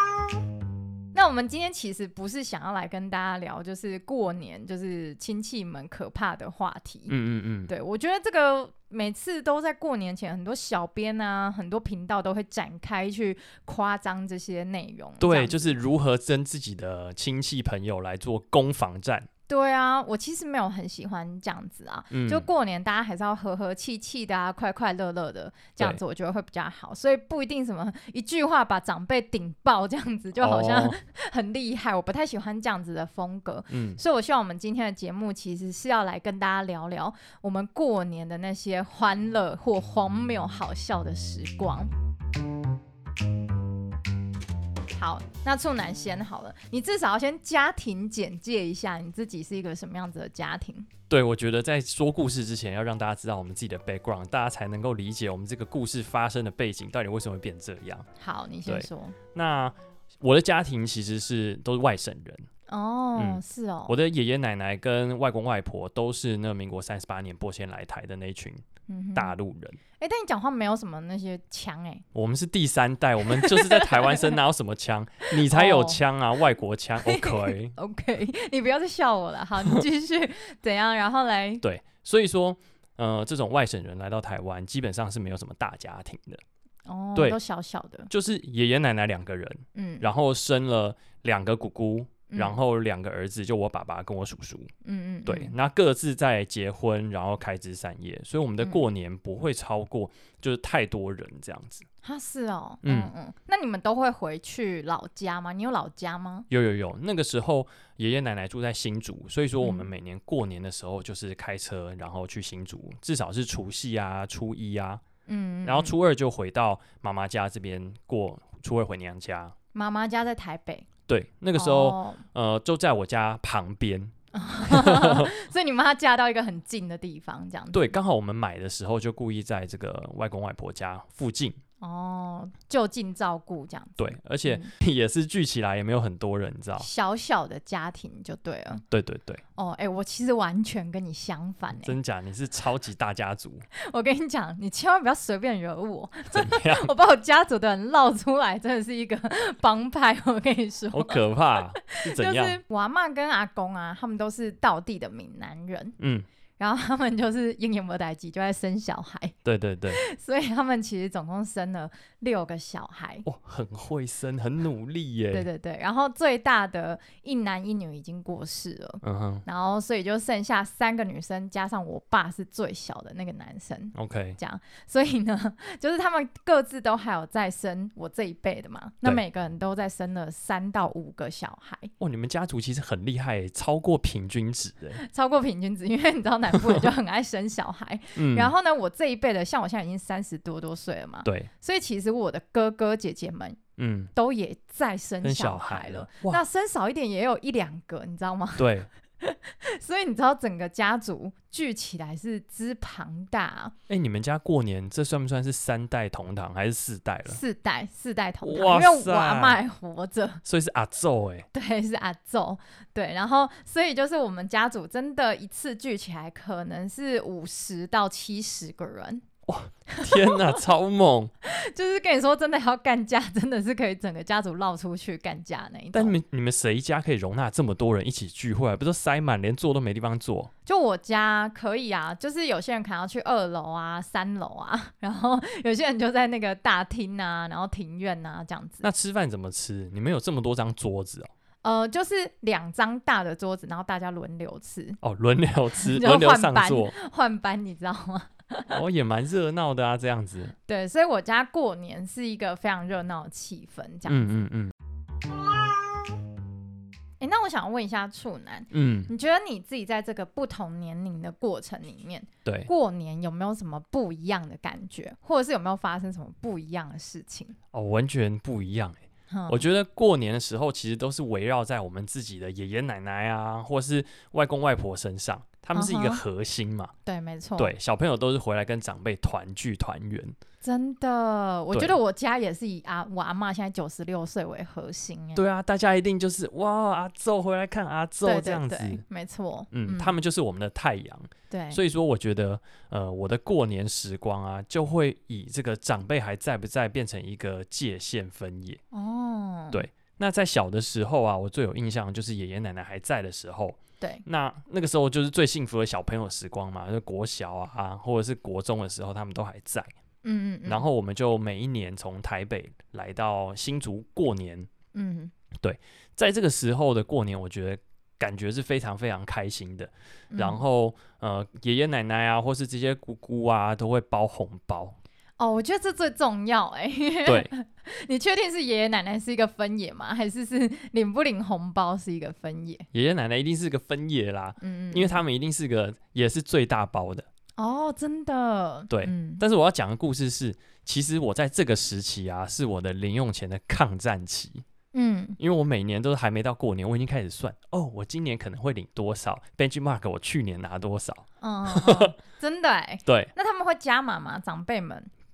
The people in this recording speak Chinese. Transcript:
那我们今天其实不是想要来跟大家聊，就是过年就是亲戚们可怕的话题。嗯嗯嗯，对我觉得这个每次都在过年前，很多小编啊，很多频道都会展开去夸张这些内容。这样对，子就是如何跟自己的亲戚朋友来做攻防战。对啊，我其实没有很喜欢这样子啊。嗯，就过年，大家还是要和和气气的啊，快快乐乐的，这样子我觉得会比较好。所以不一定什么一句话把长辈顶爆这样子，就好像、哦 很厉害，我不太喜欢这样子的风格。嗯，所以，我希望我们今天的节目其实是要来跟大家聊聊我们过年的那些欢乐或荒谬好笑的时光。好，那处男先好了，你至少要先家庭简介一下你自己是一个什么样子的家庭。对，我觉得在说故事之前，要让大家知道我们自己的 background，大家才能够理解我们这个故事发生的背景到底为什么会变这样。好，你先对说。那我的家庭其实是都是外省人，哦，嗯是哦，我的爷爷奶奶跟外公外婆都是那民国三十八年播迁来台的那一群嗯哼大陆人。哎、但你讲话没有什么那些腔哎、我们是第三代，我们就是在台湾 生，哪有什么枪？你才有哦枪啊，外国枪。OK，OK，你不要再笑我了，好，你继续 怎样？然后来，对，所以说，呃，这种外省人来到台湾，基本上是没有什么大家庭的，哦，对都小小的，就是爷爷奶奶两个人，嗯，然后生了两个姑姑，嗯然，后两个儿子，就我爸爸跟我叔叔。嗯嗯，对嗯，，那各自在结婚，然后开枝散叶，所以我嗯们的过年不会超过就是太多人这样子。他是哦，嗯嗯嗯，那你们都会回去老家吗？你有老家吗？有有有，那个时候爷爷奶奶住在新竹，所以说我们嗯每年过年的时候就是开车，然后去新竹，至少是除夕啊、初一啊，嗯，嗯然后嗯初二就回到妈妈家这边过，初二回娘家。妈妈家在台北，哦对，那那个时候、呃就在我家旁边，嗯所以你妈嫁到一个很近的地方，这样子，对，，刚好我们买的时候就故意在这个外公外婆家附近。哦，就近照顾这样子，对，而且嗯 也是聚起来也没有很多人，你知道？小小的家庭就对了。对对对，哦，哎、我其实完全跟你相反哎、真假你是超级大 家族，我跟你讲，你千万不要随便惹我， 怎么样？我把我家族的人绕出来，真的是一个 帮派。我跟你说，好可怕 啊、是就怎样？是我阿妈跟阿公啊，他们都是道地的闽南人，嗯，然后他们就是英年没代际，就在生小孩， 对对对，所以他们其实总共生了六个小孩。哇，很会生，很努力耶。对对对，然后最大的一男一女已经过世了，嗯哼然后所以就剩下三个女生，加上我爸是最小的那个男生。 ，OK，这样，所以呢， 就是他们各自都还有在生我这一辈的嘛，那对每个人都在生了三到五个小孩，哇，你们家族其实很厉害耶，超过平均值哎。超过平均值，因为你知道南部人就很爱生小孩。嗯， 然后后呢，我这一辈的，像我现在已经三十多多岁了嘛，对，所以其实我的哥哥姐姐们嗯，都也在生跟小小孩孩了了。，哇，那生少一点也有一两个，你知道吗？ 对，所以你知道整个家族聚起来是之庞大啊、哎，你们家过年这算不算是三代同堂还是四代 了？四代四代同堂，啊哇因为我塞阿妈还活着， 所以是阿奏哎，对，是阿昼，对，然后所以就是我们家族真的一次聚起来可能是五十到七十个人， 天哪，超猛！就是跟你说真的要干架，真的是可以整个家族绕出去干架那一但你种。们你们谁家可以容纳这么多人一起聚会啊？不是塞满，连坐都没地方坐。就我家可以啊，就是有些人可能要去二楼啊、三楼啊， 然后有些人就在那个大厅啊，然后庭院啊这样子。那吃饭怎么吃？你们有这么多张桌子哦，呃，就是两张大的桌子，然后大家轮流吃， 哦，轮流吃，就轮流换上班座，换班，你知道吗？ 哦，也蛮热闹的啊，这样子。对，所以我家过年是一个非常热闹的气氛，这样子。嗯嗯嗯哎、那我想问一下处男，嗯，你觉得你自己在这个不同年龄的过程里面，对，过年有没有什么不一样的感觉，或者是有没有发生什么不一样的事情？哦，完全不一样欸。嗯我觉得过年的时候，其实都是围绕在我们自己的爷爷奶奶啊，或是外公外婆身上，他们是一个嗯哼核心嘛。对，没错，，对，小朋友都是回来跟长辈团聚团圆。真的，我对觉得我家也是以阿我阿妈现在九十六岁为核心、欸，对啊，大家一定就是哇，阿奏回来看阿对奏这样子。对哎对没错，嗯，他们就是我们的太阳，对，所以说我觉得，呃，我的过年时光啊，就会以这个长辈还在不在变成一个界限分野。哦，对那在小的时候啊，我最有印象就是爷爷奶奶还在的时候，对，那那个时候就是最幸福的小朋友时光嘛，就是国小啊，或者是国中的时候，他们都还在。嗯嗯嗯，然后我们就每一年从台北来到新竹过年，嗯在这个时候的过年，我觉得感觉是非常非常开心的。嗯然后呃，爷爷奶奶啊，或是这些姑姑啊，都会包红 包。哦，我觉得这最重要哎、欸，对， 你确定是爷爷奶奶是一个分野吗？还是是领不领红包是一个分野？爷爷奶奶一定是个分野啦，嗯，嗯因为他嗯们一定是个也是最大包的。哦，真的，对嗯，但是我要讲的故事是，其实我在这个时期啊，是我的零用钱的抗战期，嗯，因为我每年都是还没到过年，我已经开始算哦，我今年可能会领多少，benchmark 我去年拿多少。 嗯，嗯嗯真的哎，对，那他们会加码吗？长辈们？